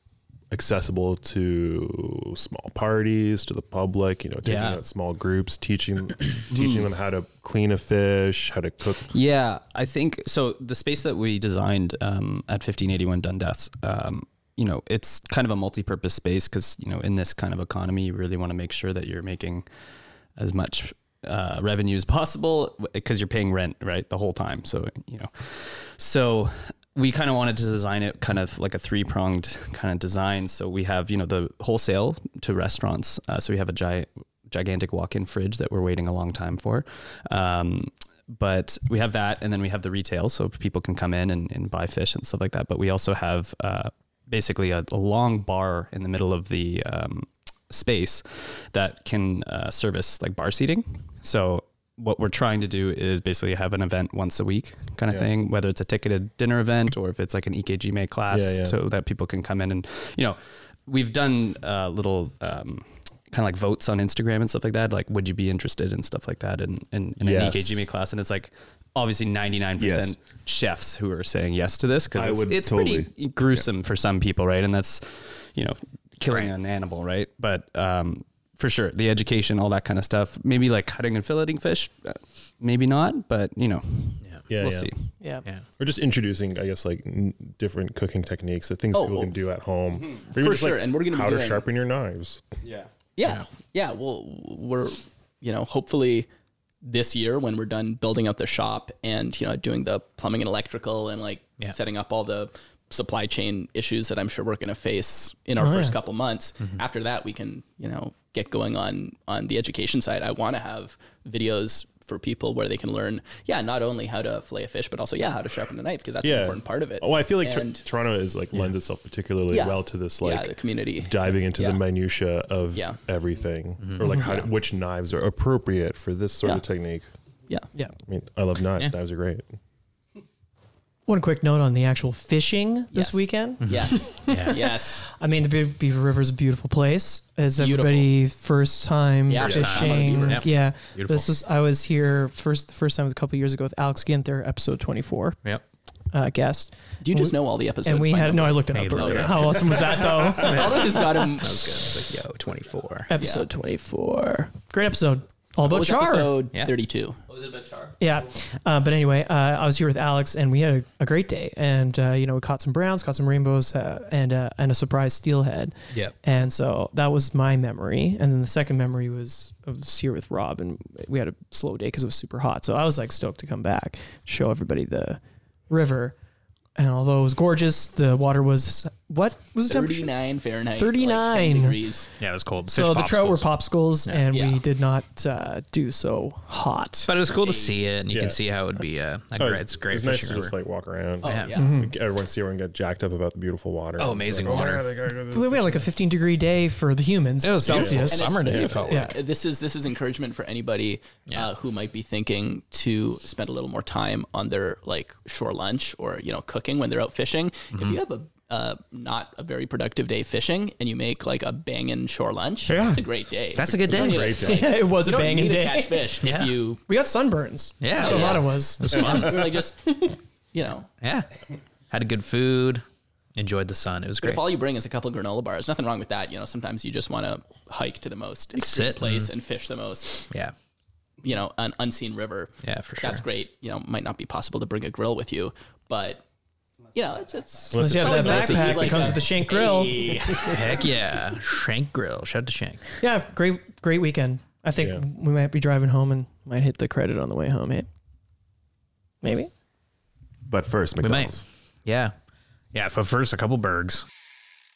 accessible to small parties, to the public? You know, taking Yeah. out small groups, teaching teaching them how to clean a fish, how to cook. Yeah, I think so. The space that we designed um, at 1581 Dundas, um, you know, it's kind of a multi-purpose space because you know, in this kind of economy, you really want to make sure that you're making as much uh, revenue as possible because you're paying rent right the whole time. So you know, so we kind of wanted to design it kind of like a three pronged kind of design. So we have you know the wholesale to restaurants. Uh, so we have a giant gigantic walk-in fridge that we're waiting a long time for. Um, but we have that, and then we have the retail, so people can come in and, and buy fish and stuff like that. But we also have uh, basically a, a long bar in the middle of the um, space that can uh, service like bar seating. So what we're trying to do is basically have an event once a week kind of thing, whether it's a ticketed dinner event or if it's like an EKG May class, Yeah, yeah. so that people can come in and you know, we've done uh, little. Um, Kind of like votes on Instagram and stuff like that. Like, would you be interested in stuff like that? And and, and Yes. an EKG May class, and it's like obviously ninety nine Yes. percent chefs who are saying yes to this because I it's, would it's totally- pretty gruesome for some people, right? And that's you know, killing an animal, right? But um, for sure, the education, all that kind of stuff. Maybe like cutting and filleting fish, uh, maybe not, but you know, Yeah, we'll yeah. see. Yeah. Yeah. Or just introducing, I guess, like n- different cooking techniques that things Oh, people well, can do at home. For sure, and we're gonna be how to doing- sharpen your knives. Yeah. Yeah. Well, we're, you know, hopefully this year when we're done building up the shop and, you know, doing the plumbing and electrical and like Yeah. setting up all the supply chain issues that I'm sure we're going to face in Oh, our first couple months. Mm-hmm. After that, we can, you know, get going on on the education side. I want to have videos for people where they can learn, yeah, not only how to fillet a fish, but also, yeah, how to sharpen a knife because that's an Yeah, important part of it. Oh, I feel like Tor- And- Toronto is like lends itself particularly Yeah. well to this, yeah, like the community. diving into Yeah. the minutia of Yeah. everything, Mm-hmm. or like how to- which knives are appropriate for this sort Yeah. of technique. Yeah. Yeah. I mean, I love knives. Yeah. Knives are great. One quick note on the actual fishing this Yes. Mm-hmm. weekend. Yes. Yeah. yes. I mean, the Be- Beaver River is a beautiful place. As Beautiful. everybody first time Yeah, first time on the fishing, Beaver. yeah. Yep. Beautiful. This was I was here first the first time was a couple years ago with Alex Ginther, episode twenty four Yep. uh, guest, Do you just know all the episodes? and we by had now? no, I looked it Hey, up look it earlier. up. How awesome was that though? Aldo just got him. It's like, yo, 24. episode twenty four, great episode, all What about was char. episode Yeah. 32. Yeah. Uh, but anyway, uh, I was here with Alex and we had a, a great day. And, uh, you know, we caught some browns, caught some rainbows, uh, and, uh, and a surprise steelhead. Yep. And so that was my memory. And then the second memory was I was here with Rob and we had a slow day because it was super hot. So I was like stoked to come back, show everybody the river. And although it was gorgeous, the water was what was the temperature? 39 Fahrenheit. 39. Like 10 degrees. Yeah, it was cold. So the trout were popsicles, and Yeah. we did not uh, do so hot. But it was cool to see it, and you Yeah. can see how it would be. Uh, a great, it's great Oh, It's nice fishing to river. just like walk around. Oh, yeah. Mm-hmm. Like, Everyone see everyone get jacked up about the beautiful water. Mm-hmm. Oh, amazing water. We had like a 15 degree day for the humans. it was And Celsius. it's Summer day, it felt Yeah. like. Uh, This is this is encouragement for anybody uh, who might be thinking to spend a little more time on their like shore lunch or you know cooking when they're out fishing. Mm-hmm. If you have a uh, not a very productive day fishing and you make like a banging shore lunch, yeah. it's a great day. That's a good day. Great day. it was a You don't banging need day. to catch fish Yeah. if you We got sunburns. Yeah. that's Oh, what a lot yeah. of was. It was fun. like just you know. yeah. Had a good food, enjoyed the sun. It was But great. if all you bring is a couple granola bars, nothing wrong with that. You know, sometimes you just want to hike to the most extreme sit. place and fish the most Yeah. you know, an unseen river. Yeah, for That's sure. great. You know, might not be possible to bring a grill with you, but you know, it's it's Unless you have always that nice to eat backpack that like comes a- with the shank grill. Heck yeah. Shank Grill. Shout out to Shank. Yeah, great, great weekend. I think Yeah. we might be driving home and might hit the credit on the way home. eh? Maybe. But first, We McDonald's. might. Yeah. Yeah, but first, a couple bergs.